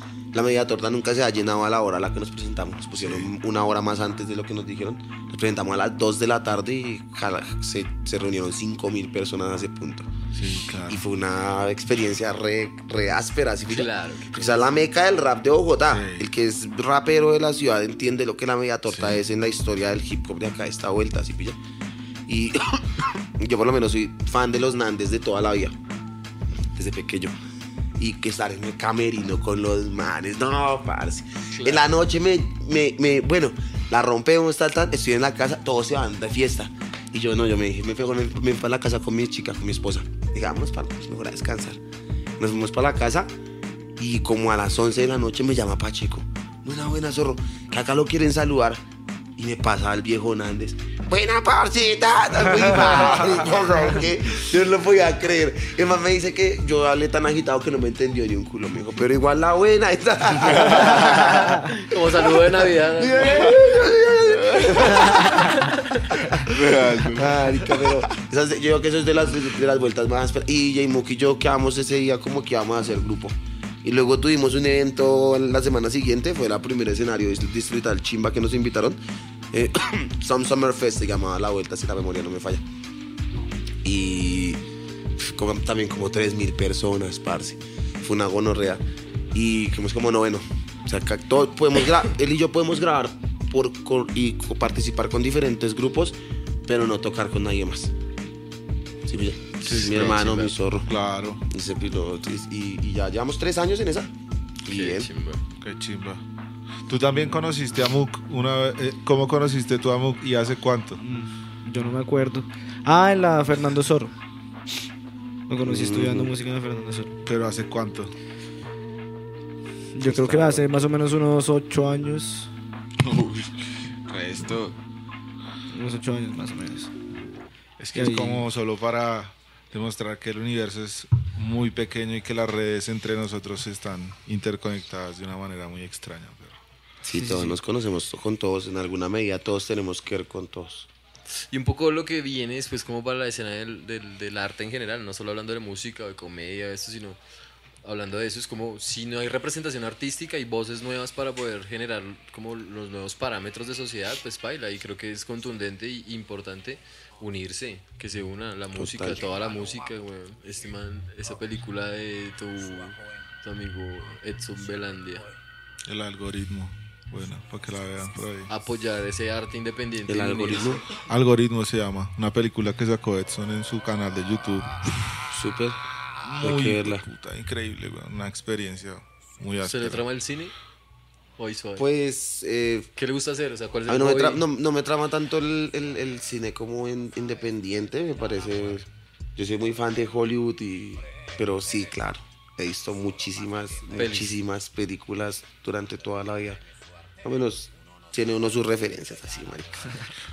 la media torta nunca se ha llenado a la hora a la que nos presentamos. Nos pusieron una hora más antes de lo que nos dijeron. Nos presentamos a las 2 de la tarde y se, se reunieron 5 mil personas a ese punto. Sí, claro. Y fue una experiencia re, re áspera. ¿sí pilla? Claro. Porque esa es la meca del rap de Bogotá. Sí. El que es rapero de la ciudad entiende lo que la media torta es en la historia del hip hop de acá, esta vuelta, ¿sí pilla? Y yo por lo menos soy fan de los Nandes de toda la vida, desde pequeño. Y que estar en el camerino con los manes, no, parce. En la noche me, me, me- bueno, la rompemos, tal, tal, estoy en la casa, todos se van de fiesta. Y yo no, yo me dije, me con- me fui para la casa con mi chica, con mi esposa. Digamos, para mejor a descansar. Nos fuimos para la casa y como a las 11 de la noche me llama Pacheco. Buena, buena, zorro. Que acá lo quieren saludar. Y me pasa el viejo Nández. Buena, parcita. Yo, no, que yo no lo podía creer. Y el man me dice que yo hablé tan agitado que no me entendió ni un culo. Me dijo, pero igual la buena. Como saludo de Navidad. Marica, pero esas de- yo creo que eso es de las, de las vueltas más. Y J-Mook y yo quedamos ese día como que íbamos a hacer grupo. Y luego tuvimos un evento la semana siguiente, fue la primer escenario dist- distrital chimba que nos invitaron. Eh, Some Summer Fest se llamaba la vuelta, si la memoria no me falla. Y como, también como 3.000 personas, parce. Fue una gonorrea. Y fuimos como noveno. O sea, que todo, podemos él y yo podemos grabar por, y participar con diferentes grupos, pero no tocar con nadie más. Sí, pilla? mi hermano, mi zorro. Claro. Y, se piló- y- y ya llevamos tres años en esa. Y Qué bien. chimba. Qué chimba. Tú también conociste a Mook una vez. eh, ¿Cómo conociste tú a Mook y hace cuánto? Yo no me acuerdo. Ah, en la Fernando Zorro. Lo conocí Mm. estudiando música en la Fernando Zorro. Pero hace cuánto. Yo creo que hace más o menos unos ocho años. Uy, resto. Unos ocho años más o menos. Es que Y es ahí- como solo para demostrar que el universo es muy pequeño y que las redes entre nosotros están interconectadas de una manera muy extraña. Pero- Sí, todos nos conocemos con todos, en alguna medida todos tenemos que ver con todos. Y un poco lo que viene después como para la escena del, del, del arte en general, no solo hablando de música o de comedia, esto, sino hablando de eso, es como si no hay representación artística y voces nuevas para poder generar como los nuevos parámetros de sociedad, pues baila. Y creo que es contundente y importante unirse, que se una la música, toda la música, weón. Este man, esa película de tu, tu amigo Edson Belandia. El algoritmo. Bueno, para que la vean por ahí. Apoyar ese arte independiente. El algoritmo. Algoritmo se llama. Una película que sacó Edson en su canal de YouTube. Súper. Hay Muy que verla. puta, increíble, weón. Una experiencia muy ¿Se áspera. le trama el cine? Hoy suave. Pues eh, ¿Qué le gusta hacer? O sea, ¿cuál es a el no me, no, no me trama tanto el, el- el cine como in- independiente, me parece. Yo soy muy fan de Hollywood y. Pero sí, claro. He visto muchísimas, Pelis. muchísimas películas durante toda la vida. Al menos tiene uno sus referencias así, marica.